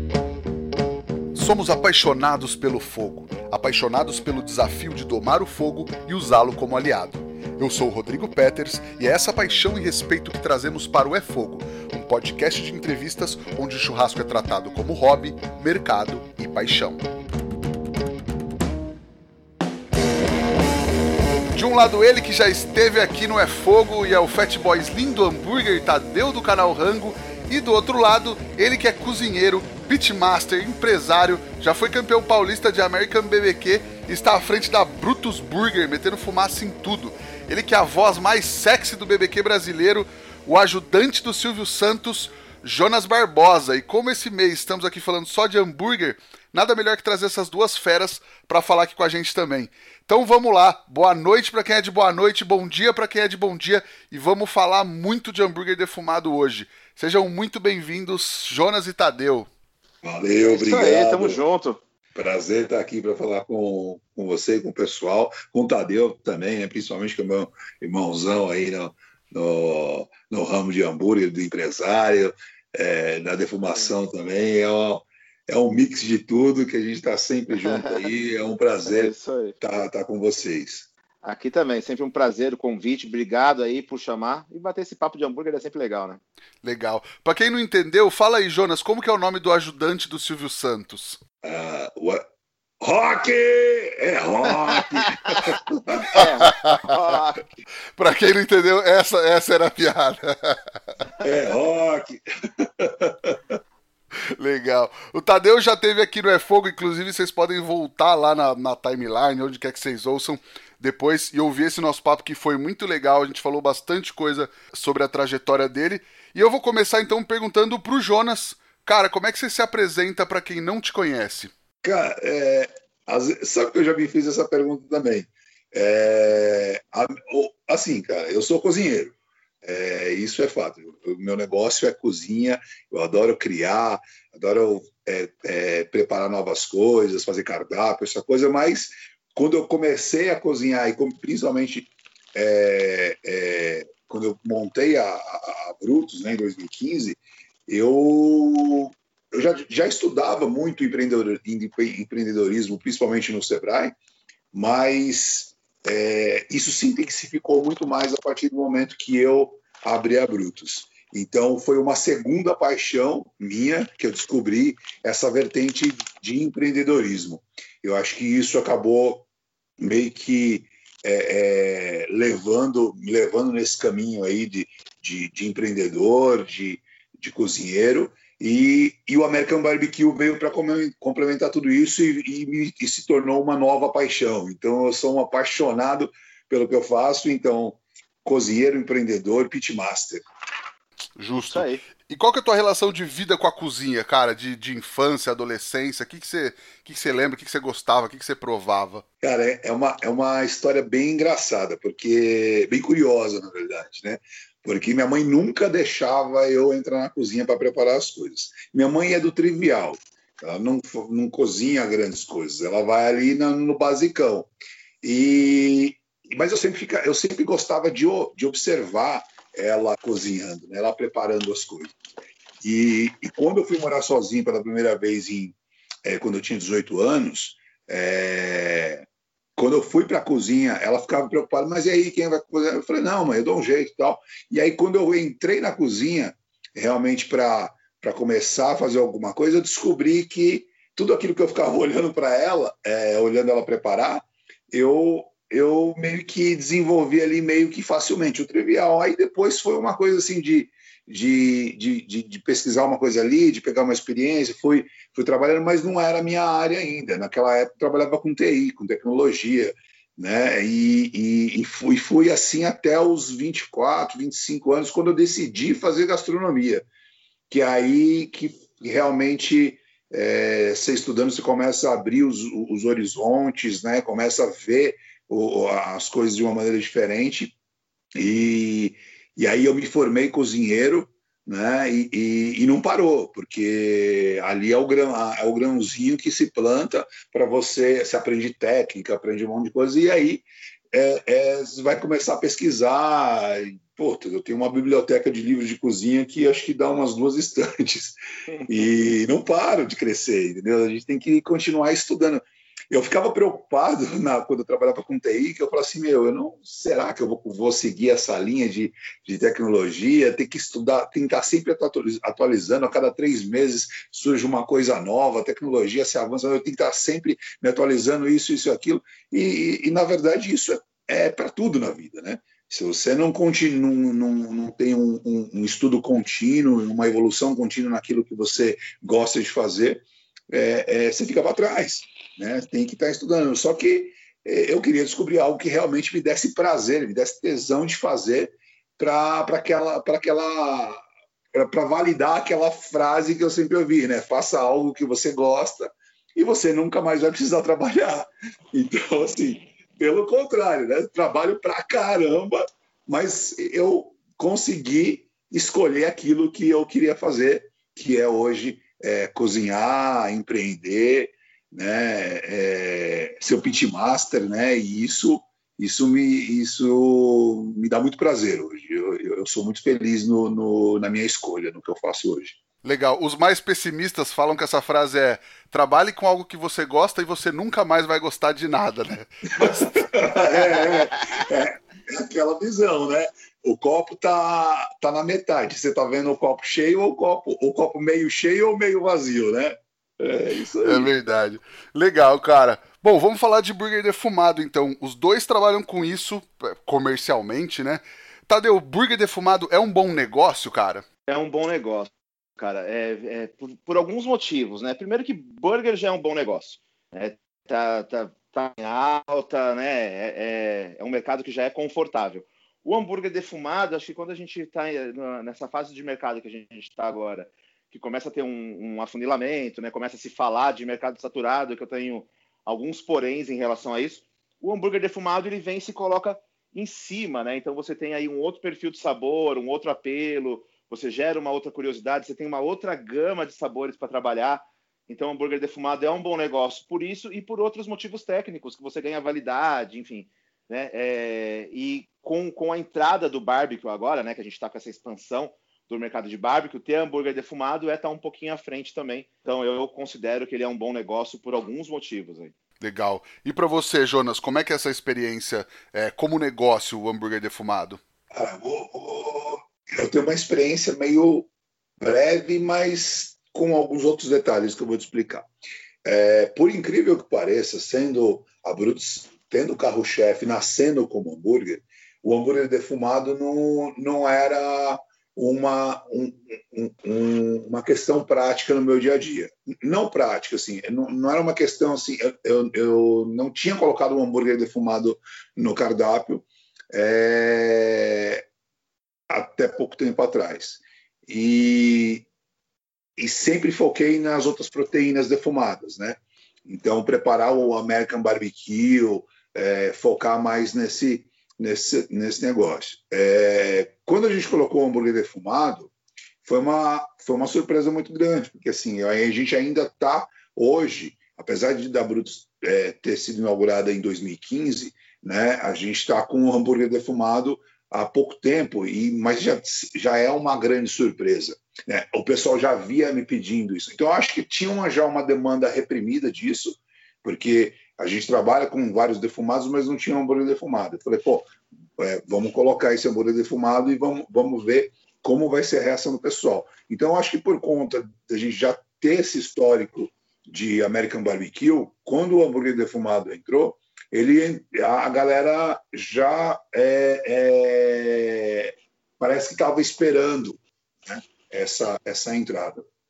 Somos apaixonados pelo fogo, apaixonados pelo desafio de domar o fogo e usá-lo como aliado. Eu sou o Rodrigo Peters e é essa paixão e respeito que trazemos para o É Fogo, um podcast de entrevistas onde o churrasco é tratado como hobby, mercado e paixão. De um lado ele que já esteve aqui no É Fogo e é o Fat Boys Lindo Hambúrguer Tadeu do canal Rango. E do outro lado, ele que é cozinheiro, pitmaster, empresário, já foi campeão paulista de American BBQ e está à frente da Brutus Burger, metendo fumaça em tudo. Ele que é a voz mais sexy do BBQ brasileiro, o ajudante do Silvio Santos, Jonas Barbosa. E como esse mês estamos aqui falando só de hambúrguer, nada melhor que trazer essas duas feras para falar aqui com a gente também. Então vamos lá, boa noite para quem é de boa noite, bom dia para quem é de bom dia e vamos falar muito de hambúrguer defumado hoje. Sejam muito bem-vindos, Jonas e Tadeu. Valeu, obrigado. Isso aí, tamo junto. Prazer estar aqui para falar com, com você, com o pessoal, com o Tadeu também, né? principalmente com o meu irmãozão aí no, no, no ramo de hambúrguer, do empresário, é, da defumação também. É uma, é um mix de tudo que a gente está sempre junto aí. É um prazer estar tá, tá com vocês. Aqui também, sempre um prazer o convite. Obrigado aí por chamar. E bater esse papo de hambúrguer é sempre legal, né? Legal. Para quem não entendeu, fala aí, Jonas, como que é o nome do ajudante do Silvio Santos? Uh, what? Rock! É rock! é, rock! Pra quem não entendeu, essa, essa era a piada. É rock! Legal. O Tadeu já teve aqui no É Fogo, inclusive vocês podem voltar lá na, na timeline, onde quer que vocês ouçam depois e ouvir esse nosso papo que foi muito legal. A gente falou bastante coisa sobre a trajetória dele. E eu vou começar então perguntando pro Jonas, cara, como é que você se apresenta para quem não te conhece? Cara, é, sabe que eu já me fiz essa pergunta também. É, assim, cara, eu sou cozinheiro. É, isso é fato. O meu negócio é cozinha, eu adoro criar, adoro é, é, preparar novas coisas, fazer cardápio, essa coisa, mas quando eu comecei a cozinhar, e principalmente é, é, quando eu montei a, a, a, Brutus né, em 2015, eu, eu já, já estudava muito empreendedor, empreendedorismo, principalmente no Sebrae, mas é, isso se intensificou muito mais a partir do momento que eu abri a Brutus. Então, foi uma segunda paixão minha que eu descobri essa vertente de empreendedorismo. Eu acho que isso acabou meio que é, é, levando, me levando nesse caminho aí de, de, de empreendedor, de, de cozinheiro, e, e, o American Barbecue veio para complementar tudo isso e, e, e, se tornou uma nova paixão. Então, eu sou um apaixonado pelo que eu faço. Então, cozinheiro, empreendedor, pitmaster. Justo. aí. E qual que é a tua relação de vida com a cozinha, cara? De, de infância, adolescência? O que, que, você, que, que você lembra? O que, que você gostava? O que, que você provava? Cara, é, é uma, é uma história bem engraçada, porque. bem curiosa, na verdade, né? Porque minha mãe nunca deixava eu entrar na cozinha para preparar as coisas. Minha mãe é do trivial. Ela não, não cozinha grandes coisas. Ela vai ali no, no basicão. E, mas eu sempre, fica, eu sempre gostava de, de observar ela cozinhando, né? ela preparando as coisas. E, e, quando eu fui morar sozinho pela primeira vez, em, é, quando eu tinha 18 anos, é, quando eu fui para a cozinha, ela ficava preocupada, mas e aí, quem vai cozinhar? Eu falei, não, mãe, eu dou um jeito e tal. E aí, quando eu entrei na cozinha, realmente para começar a fazer alguma coisa, eu descobri que tudo aquilo que eu ficava olhando para ela, é, olhando ela preparar, eu eu meio que desenvolvi ali meio que facilmente o trivial. Aí depois foi uma coisa assim de, de, de, de, pesquisar uma coisa ali, de pegar uma experiência, fui, fui trabalhando, mas não era a minha área ainda. Naquela época trabalhava com TI, com tecnologia, né? E, e, e fui, fui assim até os 24, 25 anos, quando eu decidi fazer gastronomia. Que é aí que realmente é, você estudando, você começa a abrir os, os horizontes, né? começa a ver as coisas de uma maneira diferente. E, e aí eu me formei cozinheiro, né? E, e, e, não parou, porque ali é o, grão, é o grãozinho que se planta para você, se aprende técnica, aprende um monte de coisa, e aí é, é, vai começar a pesquisar. Pô, eu tenho uma biblioteca de livros de cozinha que acho que dá umas duas estantes. E não paro de crescer, entendeu? A gente tem que continuar estudando eu ficava preocupado na, quando eu trabalhava com TI, que eu falava assim, meu, eu não, será que eu vou, vou seguir essa linha de, de tecnologia? Tem que estudar, estar sempre atualizando, a cada três meses surge uma coisa nova, a tecnologia se avança, eu tenho que estar sempre me atualizando isso, isso aquilo. E, e, e na verdade, isso é, é para tudo na vida, né? Se você não, continua, não, não tem um, um, um, estudo contínuo, uma evolução contínua naquilo que você gosta de fazer, é, é, você fica para trás né? Tem que estar tá estudando. Só que eh, eu queria descobrir algo que realmente me desse prazer, me desse tesão de fazer para aquela para aquela para validar aquela frase que eu sempre ouvi, né? Faça algo que você gosta e você nunca mais vai precisar trabalhar. Então, assim, pelo contrário, né? Trabalho pra caramba, mas eu consegui escolher aquilo que eu queria fazer, que é hoje é, cozinhar, empreender né, é, ser o pitmaster, né, e isso isso me isso me dá muito prazer hoje. Eu, eu sou muito feliz no, no, na minha escolha, no que eu faço hoje. Legal. Os mais pessimistas falam que essa frase é trabalhe com algo que você gosta e você nunca mais vai gostar de nada, né? é, é, é, aquela visão, né? O copo tá, tá na metade. Você tá vendo o copo cheio ou o copo, o copo meio cheio ou meio vazio, né? É isso aí. É verdade. Legal, cara. Bom, vamos falar de burger defumado então. Os dois trabalham com isso é, comercialmente, né? Tadeu, burger defumado é um bom negócio, cara? É um bom negócio, cara. É, é por, por, alguns motivos, né? Primeiro que burger já é um bom negócio. Né? Tá, tá, tá em alta, né? É, é, é um mercado que já é confortável. O hambúrguer defumado, acho que quando a gente está nessa fase de mercado que a gente está agora, que começa a ter um, um, afunilamento, né? começa a se falar de mercado saturado, que eu tenho alguns poréns em relação a isso. O hambúrguer defumado ele vem e se coloca em cima, né? Então você tem aí um outro perfil de sabor, um outro apelo, você gera uma outra curiosidade, você tem uma outra gama de sabores para trabalhar. Então, o hambúrguer defumado é um bom negócio por isso e por outros motivos técnicos, que você ganha validade, enfim. Né? É, e com, com a entrada do barbecue agora, né, que a gente está com essa expansão, do mercado de barbecue, ter hambúrguer defumado é estar tá um pouquinho à frente também. Então eu considero que ele é um bom negócio por alguns motivos aí. Legal. E para você, Jonas, como é que é essa experiência é, como negócio, o hambúrguer defumado? Ah, eu tenho uma experiência meio breve, mas com alguns outros detalhes que eu vou te explicar. É, por incrível que pareça, sendo a Brutus tendo o carro-chefe, nascendo como hambúrguer, o hambúrguer defumado não, não era uma, um, um, uma questão prática no meu dia a dia. Não prática, assim, não, não era uma questão assim, eu, eu não tinha colocado um hambúrguer defumado no cardápio é, até pouco tempo atrás. E, e sempre foquei nas outras proteínas defumadas, né? Então, preparar o American Barbecue, é, focar mais nesse, nesse, nesse negócio. É, quando a gente colocou o hambúrguer defumado, foi uma, foi uma surpresa muito grande, porque assim, a gente ainda está hoje, apesar de da Brutus é, ter sido inaugurada em 2015, né, a gente está com o hambúrguer defumado há pouco tempo, e, mas já, já é uma grande surpresa. Né? O pessoal já via me pedindo isso. Então, acho que tinha uma, já uma demanda reprimida disso, porque a gente trabalha com vários defumados, mas não tinha hambúrguer defumado. Eu falei, pô, é, vamos colocar esse hambúrguer defumado e vamos, vamos ver como vai ser a reação do pessoal. Então, acho que por conta da gente já ter esse histórico de American Barbecue, quando o hambúrguer defumado entrou, ele, a galera já é, é, parece que estava esperando né, essa, essa entrada.